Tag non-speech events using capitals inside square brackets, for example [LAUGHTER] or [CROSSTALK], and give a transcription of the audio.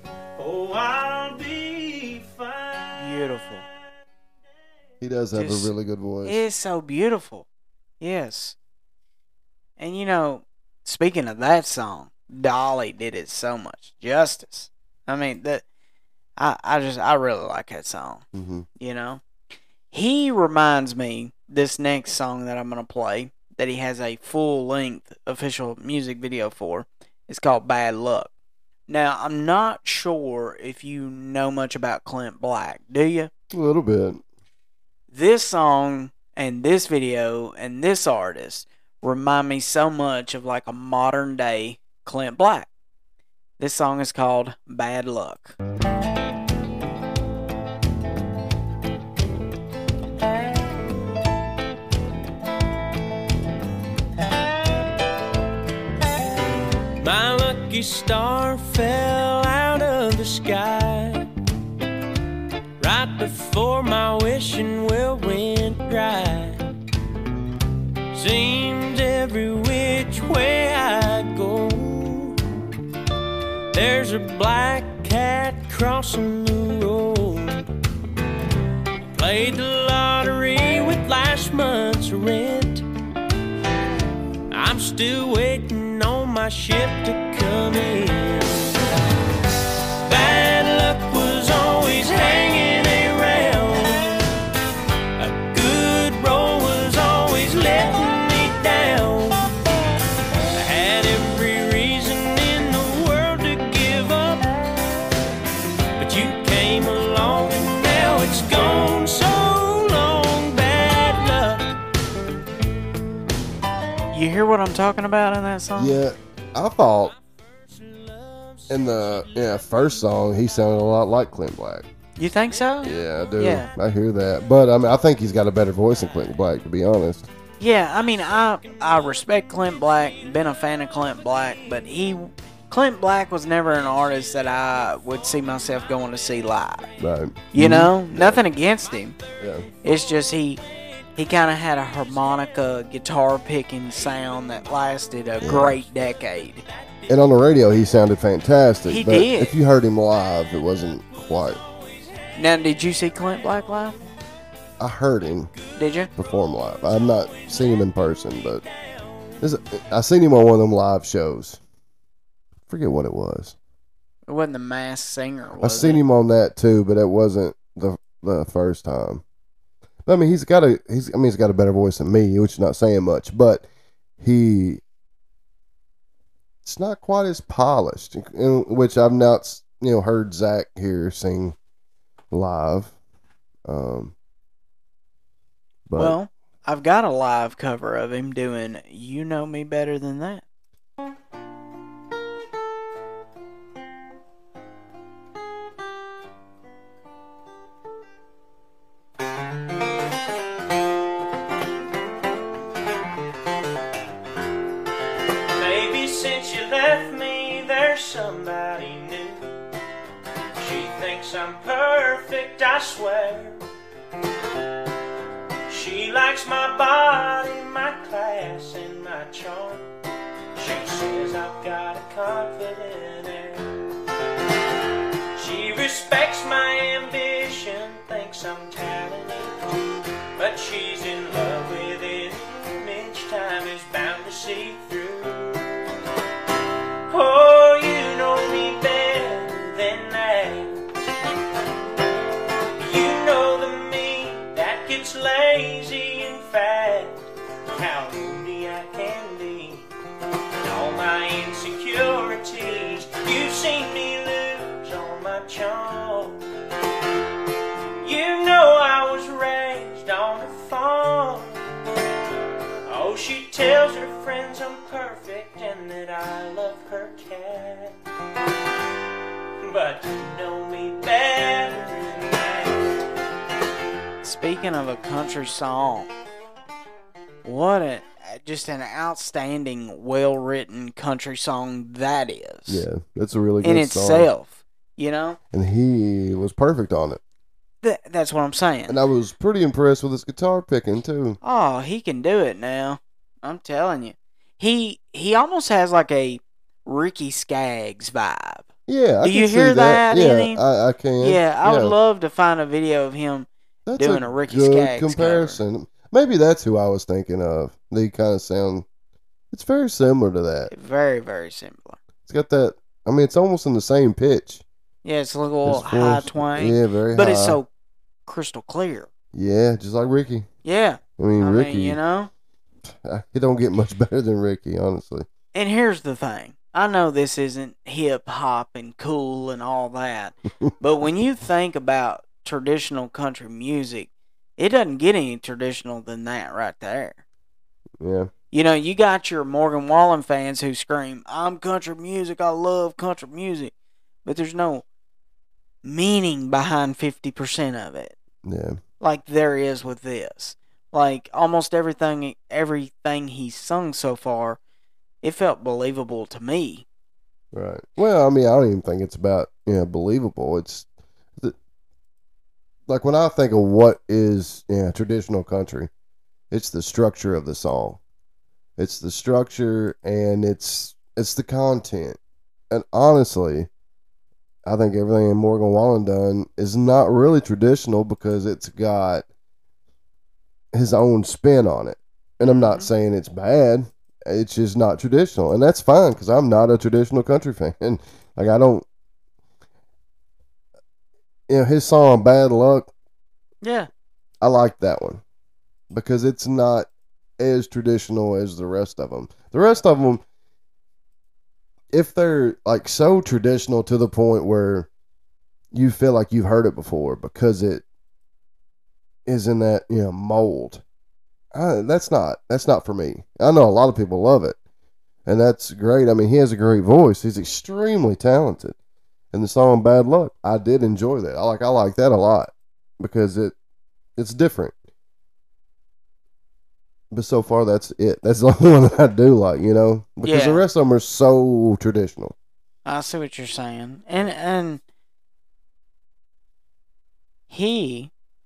Oh, I'll be fine. Beautiful. He does have Just- a really good voice. It's so beautiful. Yes. And you know, speaking of that song, Dolly did it so much justice. I mean, that I I just I really like that song, hmm you know. He reminds me this next song that I'm going to play that he has a full-length official music video for. It's called Bad Luck. Now, I'm not sure if you know much about Clint Black, do you? A little bit. this song and this video and this artist remind me so much of like a modern day Clint Black. This song is called Bad Luck. My lucky star fell out of the sky right before my wishing well went dry. Seems every which way I go, there's a black cat crossing the road. Played the lottery with last month's rent. I'm still waiting on my ship to come in. Bad luck was always hanging around. A good roll was always letting me down. I had every reason in the world to give up. But you came along and now it's gone so long. Bad luck. You hear what I'm talking about in that song? Yeah, I thought in the yeah first song he sounded a lot like Clint Black. You think so? Yeah, I do. Yeah. I hear that, but I mean, I think he's got a better voice than Clint Black, to be honest. Yeah, I mean, I I respect Clint Black, been a fan of Clint Black, but he Clint Black was never an artist that I would see myself going to see live. Right? You know, nothing against him. Yeah. It's just he he kind of had a harmonica guitar picking sound that lasted a great decade. And on the radio, he sounded fantastic. He but did. If you heard him live, it wasn't quite. Now, did you see Clint Black live? I heard him Did you? perform live. I've not seen him in person, but this, I seen him on one of them live shows. Forget what it was. It wasn't the mass singer. I Was seen it? him on that too, but it wasn't the the first time. I mean, he's got a he's I mean he's got a better voice than me, which is not saying much, but he it's not quite as polished, in, which I've not s- you know heard Zach here sing live. Um, but Well, I've got a live cover of him doing "You Know Me Better Than That." Baby, since you left me, there's somebody new. She thinks I'm perfect, I swear. She likes my body, my class, and my charm. She says I've got a confident air. She respects my ambition, thinks I'm talented, but she's in love with it. Image time is bound to see through. Oh, you know me better than that. You know the me that gets lazy and fat. How moody I can be. And all my insecurities. You've seen me lose all my charm. You know I was raised on a farm. Oh, she tells her friends I'm perfect and that I love her cat. But you know me better than that. Speaking of a country song, what a just an outstanding, well written country song that is. Yeah, that's a really good in song. itself, you know. And he was perfect on it. Th- that's what I'm saying. And I was pretty impressed with his guitar picking too. Oh, he can do it now. I'm telling you. He he almost has like a Ricky Skaggs vibe. Yeah, I Do can you see hear that in Yeah, him? I, I can. yeah, I would love to find a video of him. That's doing a Ricky good Skaggs cover. comparison. Maybe that's who I was thinking of. They kind of sound. It's very similar to that. Very very similar. It's got that. I mean, it's almost in the same pitch. Yeah, it's a little His high voice- twang, Yeah, very. but it's high. so crystal clear. Yeah, just like Ricky. Yeah, I mean, I Ricky. mean, you know. he don't get much [LAUGHS] better than Ricky, honestly. And here's the thing. I know this isn't hip hop and cool and all that, but when you think about traditional country music, it doesn't get any traditional than that right there. Yeah. You know, you got your Morgan Wallen fans who scream, I'm country music, I love country music, but there's no meaning behind 50% of it Yeah. like there is with this. Like almost everything everything he's sung so far, it felt believable to me. Right. Well, I mean, I don't even think it's about you know believable. It's the, like when I think of what is you know, traditional country, it's the structure of the song, it's the structure, and it's it's the content. And honestly, I think everything Morgan Wallen done is not really traditional because it's got his own spin on it. And I'm not Mhm. saying it's bad. It's just not traditional, and that's fine because I'm not a traditional country fan. Like I don't, you know, his song "Bad Luck." Yeah. I like that one because it's not as traditional as the rest of them. The rest of them, if they're like so traditional to the point where you feel like you've heard it before because it is in that you know mold, I, that's not that's not for me. I know a lot of people love it, and that's great. I mean, he has a great voice. He's extremely talented, and the song "Bad Luck," I did enjoy that. I like I like that a lot because it it's different. But so far, that's it. That's the [LAUGHS] only one that I do like, you know, because the Yeah. rest of them are so traditional. I see what you're saying. And and he